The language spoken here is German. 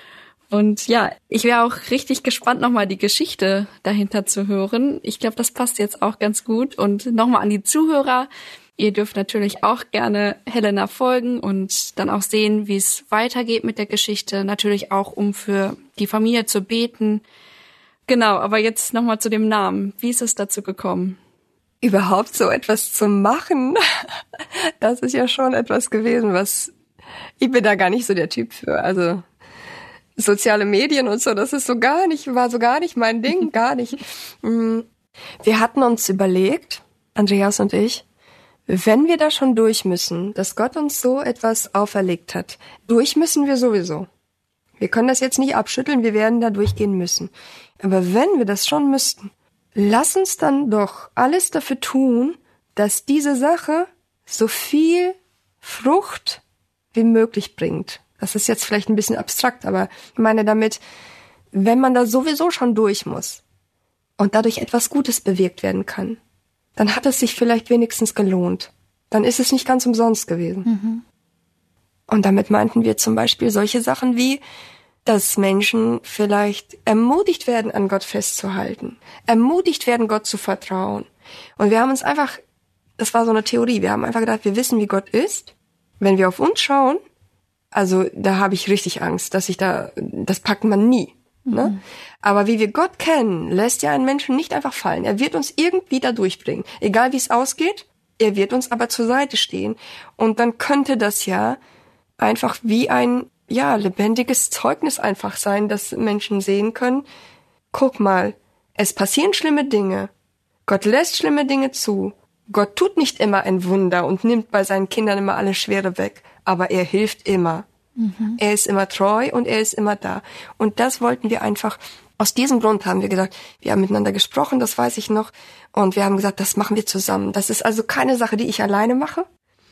Und ja, ich wäre auch richtig gespannt, nochmal die Geschichte dahinter zu hören. Ich glaube, das passt jetzt auch ganz gut. Und nochmal an die Zuhörer. Ihr dürft natürlich auch gerne Helena folgen und dann auch sehen, wie es weitergeht mit der Geschichte. Natürlich auch, um für die Familie zu beten. Genau, aber jetzt nochmal zu dem Namen. Wie ist es dazu gekommen? Überhaupt so etwas zu machen, das ist ja schon etwas gewesen, was ich bin da gar nicht so der Typ für. Also soziale Medien und so, das ist so gar nicht, war so gar nicht mein Ding, gar nicht. Mm. Wir hatten uns überlegt, Andreas und ich, wenn wir da schon durch müssen, dass Gott uns so etwas auferlegt hat, durch müssen wir sowieso. Wir können das jetzt nicht abschütteln, wir werden da durchgehen müssen. Aber wenn wir das schon müssten, lass uns dann doch alles dafür tun, dass diese Sache so viel Frucht wie möglich bringt. Das ist jetzt vielleicht ein bisschen abstrakt, aber ich meine damit, wenn man da sowieso schon durch muss und dadurch etwas Gutes bewirkt werden kann, dann hat es sich vielleicht wenigstens gelohnt. Dann ist es nicht ganz umsonst gewesen. Mhm. Und damit meinten wir zum Beispiel solche Sachen wie, dass Menschen vielleicht ermutigt werden, an Gott festzuhalten, ermutigt werden, Gott zu vertrauen. Und wir haben uns einfach, das war so eine Theorie, wir haben einfach gedacht, wir wissen, wie Gott ist wenn wir auf uns schauen, also da habe ich richtig Angst, dass ich da, das packt man nie. Ne? Mhm. Aber wie wir Gott kennen, lässt ja einen Menschen nicht einfach fallen. Er wird uns irgendwie da durchbringen. Egal wie es ausgeht, er wird uns aber zur Seite stehen. Und dann könnte das ja einfach wie ein, ja, lebendiges Zeugnis einfach sein, dass Menschen sehen können, guck mal, es passieren schlimme Dinge. Gott lässt schlimme Dinge zu. Gott tut nicht immer ein Wunder und nimmt bei seinen Kindern immer alle Schwere weg, aber er hilft immer. Mhm. Er ist immer treu und er ist immer da. Und das wollten wir einfach, aus diesem Grund haben wir gesagt, wir haben miteinander gesprochen, das weiß ich noch, und wir haben gesagt, das machen wir zusammen. Das ist also keine Sache, die ich alleine mache,